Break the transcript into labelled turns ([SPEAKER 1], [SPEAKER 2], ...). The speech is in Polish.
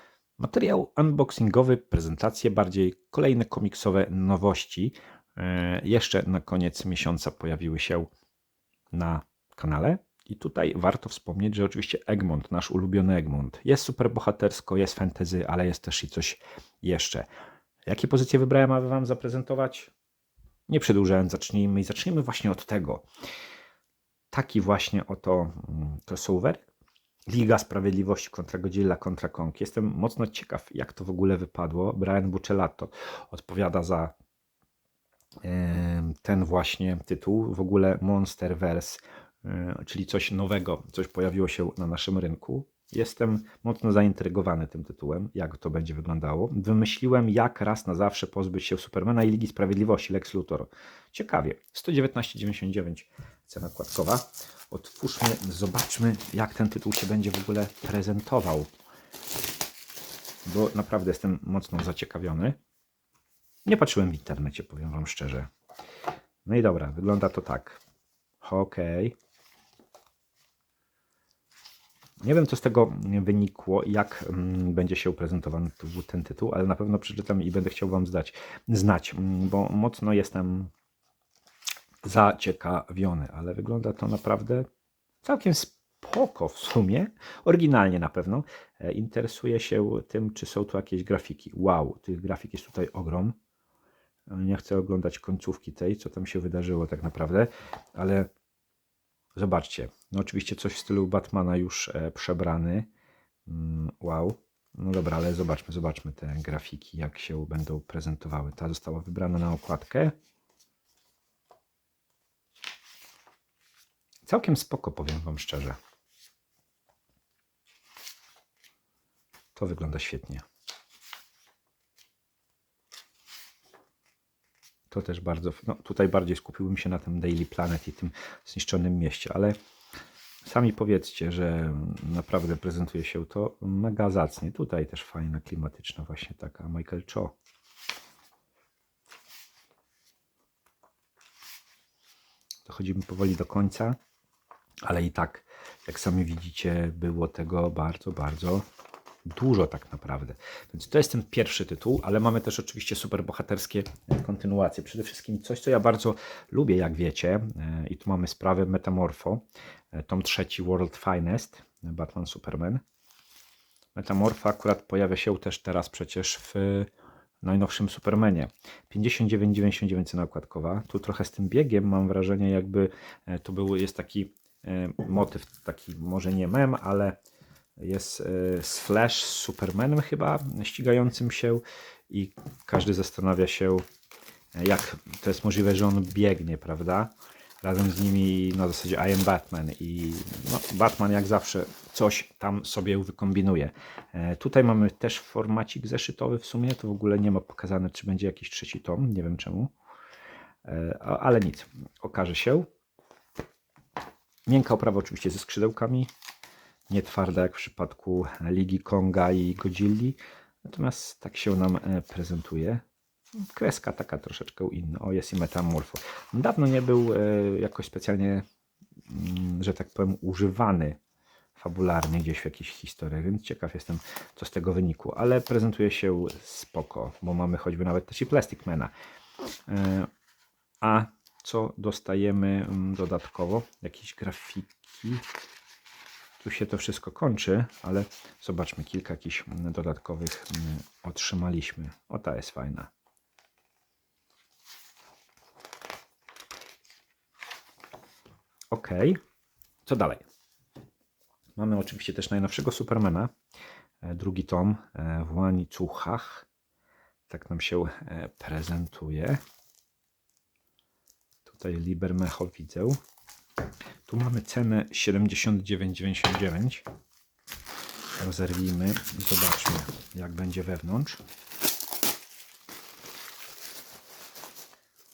[SPEAKER 1] Materiał unboxingowy, prezentacje bardziej, kolejne komiksowe nowości. E, Jeszcze na koniec miesiąca pojawiły się na kanale. I tutaj warto wspomnieć, że oczywiście Egmont, nasz ulubiony Egmont, jest super bohatersko, jest fantasy, ale jest też i coś jeszcze. Jakie pozycje wybrałem, aby Wam zaprezentować? Nie przedłużając, zacznijmy i zacznijmy właśnie od tego taki właśnie oto mm, crossover. Liga Sprawiedliwości kontra Godzilla kontra Kong. Jestem mocno ciekaw, jak to w ogóle wypadło. Brian Buccellato odpowiada za ten właśnie tytuł. W ogóle Monsterverse, e, czyli coś nowego, coś pojawiło się na naszym rynku. Jestem mocno zaintrygowany tym tytułem, jak to będzie wyglądało. Wymyśliłem, jak raz na zawsze pozbyć się Supermana i Ligi Sprawiedliwości Lex Luthor. Ciekawie. 119,99 cena kładkowa. Otwórzmy, zobaczmy, jak ten tytuł się będzie w ogóle prezentował. Bo naprawdę jestem mocno zaciekawiony. Nie patrzyłem w internecie, powiem Wam szczerze. No i dobra, wygląda to tak. Okej. Nie wiem, co z tego wynikło, jak mm, będzie się prezentowany ten tytuł, ale na pewno przeczytam i będę chciał Wam zdać, znać, mm, bo mocno jestem zaciekawiony, ale wygląda to naprawdę całkiem spoko w sumie. Oryginalnie na pewno. E, Interesuję się tym, czy są tu jakieś grafiki. Wow, tych grafik jest tutaj ogrom. E, Nie chcę oglądać końcówki tej, co tam się wydarzyło tak naprawdę, ale zobaczcie. No oczywiście coś w stylu Batmana już e, przebrany. Mm, Wow. No dobra, ale zobaczmy, zobaczmy te grafiki, jak się będą prezentowały. Ta została wybrana na okładkę. Całkiem spoko, powiem Wam szczerze. To wygląda świetnie. To też bardzo. No, tutaj bardziej skupiłbym się na tym Daily Planet i tym zniszczonym mieście, ale sami powiedzcie, że naprawdę prezentuje się to mega zacnie. Tutaj też fajna, klimatyczna, właśnie taka Michael Cho. Dochodzimy powoli do końca, ale i tak, jak sami widzicie, było tego bardzo, bardzo dużo tak naprawdę. Więc to jest ten pierwszy tytuł, ale mamy też oczywiście super bohaterskie kontynuacje. Przede wszystkim coś, co ja bardzo lubię, jak wiecie, e, i tu mamy sprawę Metamorfo, e, tom trzeci World Finest, Batman Superman. Metamorfa akurat pojawia się też teraz przecież w najnowszym Supermanie. 59,99 cena okładkowa. Tu trochę z tym biegiem mam wrażenie, jakby e, to był, jest taki e, motyw, taki może nie mem, ale jest e, z Flash z Supermanem chyba ścigającym się i każdy zastanawia się, e, jak to jest możliwe, że on biegnie, prawda? Razem z nimi na zasadzie I am Batman i no, Batman jak zawsze coś tam sobie wykombinuje. E, tutaj mamy też formacik zeszytowy w sumie, to w ogóle nie ma pokazane, czy będzie jakiś trzeci tom, nie wiem czemu. Ale nic, okaże się. Miękka oprawa oczywiście ze skrzydełkami, nie twarda jak w przypadku Ligi Konga i Godzilli, natomiast tak się nam e, prezentuje. Kreska taka troszeczkę inna. O, jest i metamorfo. Dawno nie był e, jakoś specjalnie, mm, że tak powiem, używany fabularnie gdzieś w jakichś historiach, więc ciekaw jestem, co z tego wynikło. Ale prezentuje się spoko, bo mamy choćby nawet też i Plastic Mana. E, A co dostajemy mm, dodatkowo? Jakieś grafiki. Tu się to wszystko kończy, ale zobaczmy, kilka jakichś mm, dodatkowych mm, otrzymaliśmy. O, ta jest fajna. Ok, co dalej? Mamy oczywiście też najnowszego Supermana, e, drugi tom e, w łańcuchach. Tak nam się e, prezentuje. Tutaj Libermecho widzę. Tu mamy cenę 79,99. Rozerwijmy i zobaczmy, jak będzie wewnątrz.